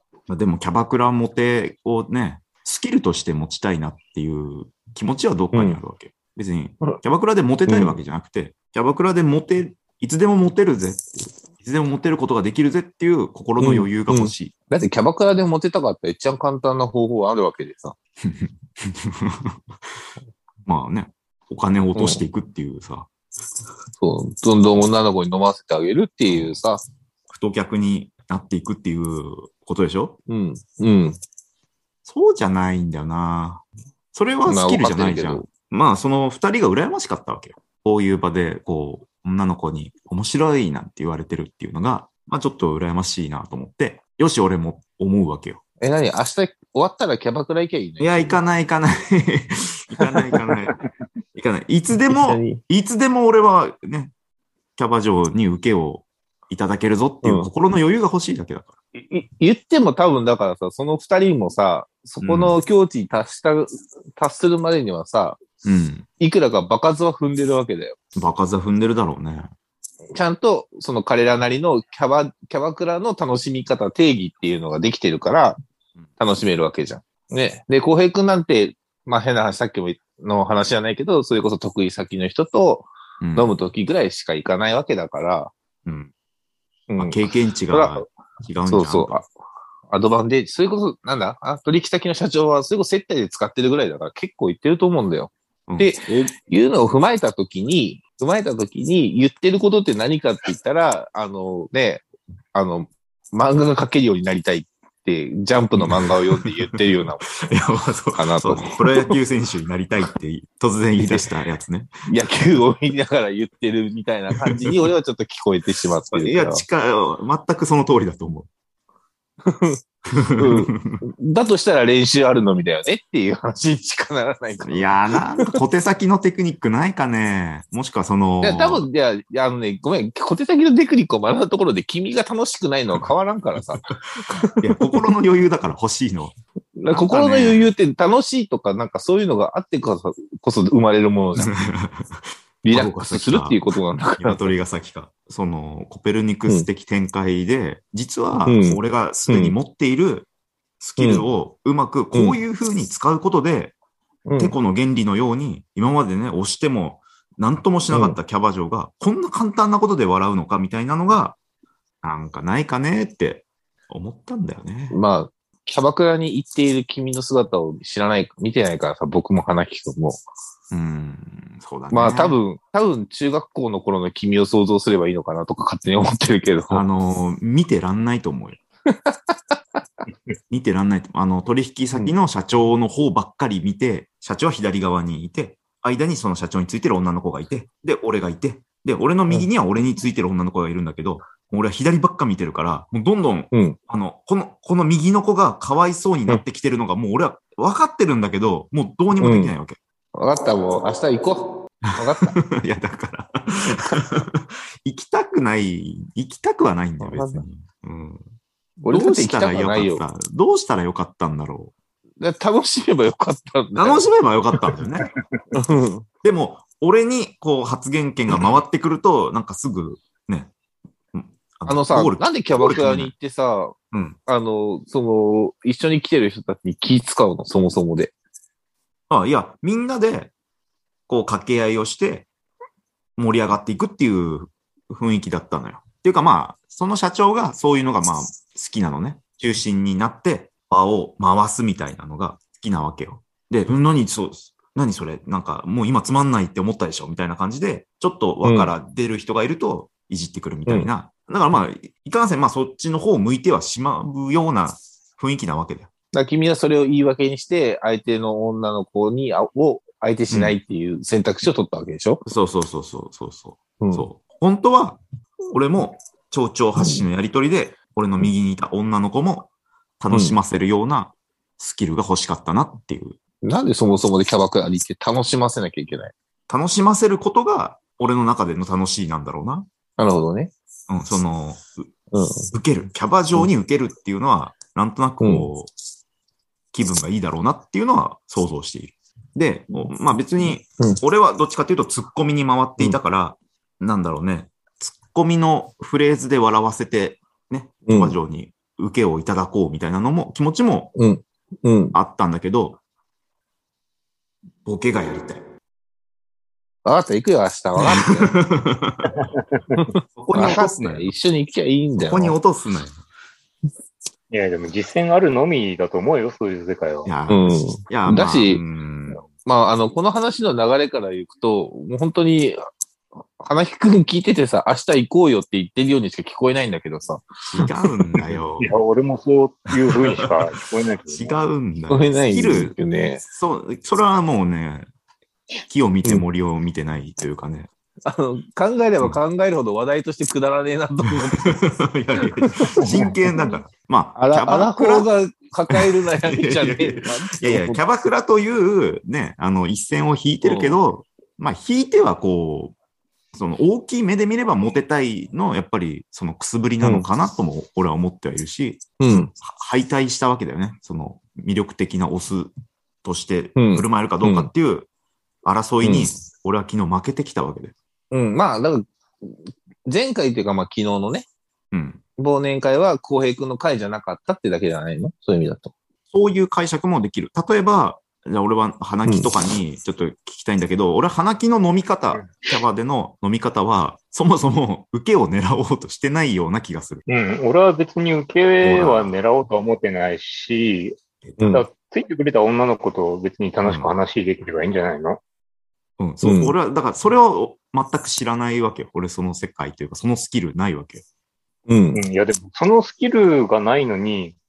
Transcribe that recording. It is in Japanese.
まあでもキャバクラモテをね、スキルとして持ちたいなっていう気持ちはどっかにあるわけ。別に、キあらャバクラでモテたいわけじゃなくて、キャバクラでモテ、いつでもモテるぜっていう、いつでもモテることができるぜっていう心の余裕が欲しい。だってキャバクラでモテたかったら一番簡単な方法あるわけでさ。 まあね、お金を落としていくっていうさ、そう。どんどん女の子に飲ませてあげるっていうさ。太客になっていくっていうことでしょうん。うん。そうじゃないんだよな。それはスキルじゃないじゃまあんわかってるけど。まあ、その二人が羨ましかったわけよ。こういう場で、こう、女の子に面白いなんて言われてるっていうのが、まあちょっと羨ましいなと思って、よし、俺も思うわけよ。え、なに明日終わったらキャバクラ行けばいいのいや、行かない行かない。 行かない行かない。行かない。いつでも、いいつでも俺はね、キャバ嬢に受けをいただけるぞっていう心の余裕が欲しいだけだかい言っても多分だからさ、その二人もさ、そこの境地に達した、達するまでにはさ、ら。うん。いくらか場数は踏んでるわけだよ。バカ座踏んでるだろうね。ちゃんと、その彼らなりのキャバ、キャバクラの楽しみ方、定義っていうのができてるからうん、楽しめるわけじゃん。ね。で、浩平くんなんて、まあ変な話、さっきもの話じゃないけど、それこそ得意先の人とうん。飲む時ぐらいしか行かないわけだから、うん。うんまあ、経験値が違うんじゃん。そうそう。あアドバンテージ。それこそ、なんだあ取引先の社長は、それこそ接待で使ってるぐらいだから結構言ってると思うんだよ。うんでいうのを踏まえたときに、踏まえたときに言ってることって何かって言ったら、あのね、あの、漫画が描けるようになりたいって、ジャンプの漫画を読んで言って るような。いや、まあそうかなとそうプロ野球選手になりたいって突然言い出したやつね。野球を見ながら言ってるみたいな感じに、俺はちょっと聞こえてしまっているかや、ら。近い、全くその通りだと思う。だとしたら練習あるのみだよねっていう話にしかならないか ら。いやー、なんか小手先のテクニックないかね。もしくはそのい、や、多分、いや、いやあのね、ごめん、小手先のテクニックを学んだところで君が楽しくないのは変わらんからさ。いや心の余裕だから欲しいの。 なんか心の余裕って楽しいとか、なんかそういうのがあってこそ、こそ生まれるもの じゃん。リラックスするっていうことなん だから。鶏が先か。その、コペルニクス的展開で、実はうん俺がすでに持っているスキルをうまくこういう風に使うことで、うんテコの原理のように、今までね、押しても、何ともしなかったキャバ嬢が、こんな簡単なことで笑うのかみたいなのが、なんかないかねって思ったんだよね。まあ、キャバクラに行っている君の姿を知らない、見てないからさ、僕も花木くんも。うん、そうだね。まあ多。分、多分中学校の頃の君を想像すればいいのかなとか勝手に思ってるけど。あのー、見てらんないと思うよ。 見てらんないと思う。あの、取引先の社長の方ばっかり見て、社長は左側にいて、間にその社長についてる女の子がいて、で、俺がいて、で、俺の右には俺についてる女の子がいるんだけど、俺は左ばっか見てるから、もうどんどんうん。あの、この、この右の子がかわいそうになってきてるのが、もう俺は分かってるんだけど、もうどうにもできないわけ。わかった、もう明日行こう。わか っいや、だから、行きたくない、行きたくはないんだよ、別わかに。うん、俺だどっうてし行きたたらくよなかいよったどうしたらよかったんだろた。楽しめばよかったんう。だよ。楽しめばよかったんだよね。 うんでも、俺に、こう、発言権が回ってくると、なんかすぐ、ね。うんあのさゴール、なんでキャバクラに行ってさ、うんあの、その、一緒に来てる人たちに気使うの、そもそもで。あ、いや、みんなで、こう、掛け合いをして、盛り上がっていくっていう雰囲気だったのよ。っていうかまあ、その社長がそういうのがまあ、好きなのね。中心になって、場を回すみたいなのが好きなわけよ。で、ん何そう、何それなんか、もう今つまんないって思ったでしょみたいな感じで、ちょっと輪から出る人がいると、いじってくるみたいな。だからまあ、いかんせん、まあ、そっちの方を向いてはしまうような雰囲気なわけだよ。だから君はそれを言い訳にして、相手の女の子に、あを相手しないっていう選択肢を取ったわけでしょ、そうそうそうそうそうそうう。んそう本当は、俺も、蝶々発信のやりとりで、俺の右にいた女の子も楽しませるようなスキルが欲しかったなっていう。なんでそもそもでキャバクラに行って楽しませなきゃいけない楽しませることが、俺の中での楽しいなんだろうな。なるほどね。うん、その、うん。受ける、キャバ嬢に受けるっていうのは、なんとなくこう、気分がいいだろうなっていうのは想像している。で、まあ別にうん、俺はどっちかというとツッコミに回っていたから、なんだろうね、ツッコミのフレーズで笑わせて、ね、うキャバん。嬢に受けをいただこうみたいなのも、気持ちもうん。うん。あったんだけど、ボケがやりたい。わかった、行くよ、明日。わかったよ。 ここに落とすなわかっよ。た一緒に行きゃいいんだここよ。に落とすなよ。。いや、でも実践あるのみだと思うよ、そういう世界はいや、うんいや、まあだしうんまあ、あの、この話の流れから行くと、もう本当に、花木くん聞いててさ、明日行こうよって言ってるようにしか聞こえないんだけどさ、違うんだ よい。や、俺もそういう風にしか聞こえないけど、違う。うんだ聞こえないスキんル、だよね。そう、それはもうね、木を見て森を見てないというか ね。あの、考えれば考えるほど話題としてくだらねえなと思って、いやいや、人権だから。まあ、あキら、ャあバらクこラうが抱える悩みじゃねえな。いやいや、キャバクラというね、あの、一線を引いてるけど、まあ、引いてはこう、その大きい目で見ればモテたいの、やっぱりそのくすぶりなのかなとも、俺は思ってはいるし、うん。は敗退したわけだよね。その魅力的なオスとしてうん振る舞えるかどうかっていう争いにうん、俺は昨日負けてきたわけで。うん。まあ、だから、前回っていうか、まあ、昨日のね、うん。忘年会は浩平くんの会じゃなかったってだけじゃないのそういう意味だと。そういう解釈もできる。例えば、じゃあ俺は花木とかにちょっと聞きたいんだけど、俺は花木の飲みう方ん、キャバでの飲み方は、そもそも受けを狙おうとしてないような気がする。 ん、俺は別に受けは狙おうとは思ってないし、うんだからついてくれた女の子と別に楽しく話できればいいんじゃないの、うん、そう、うん俺は、だからそれを全く知らないわけよ。俺その世界というか、そのスキルないわけよ。うんうん、いや、でもそのスキルがないのに、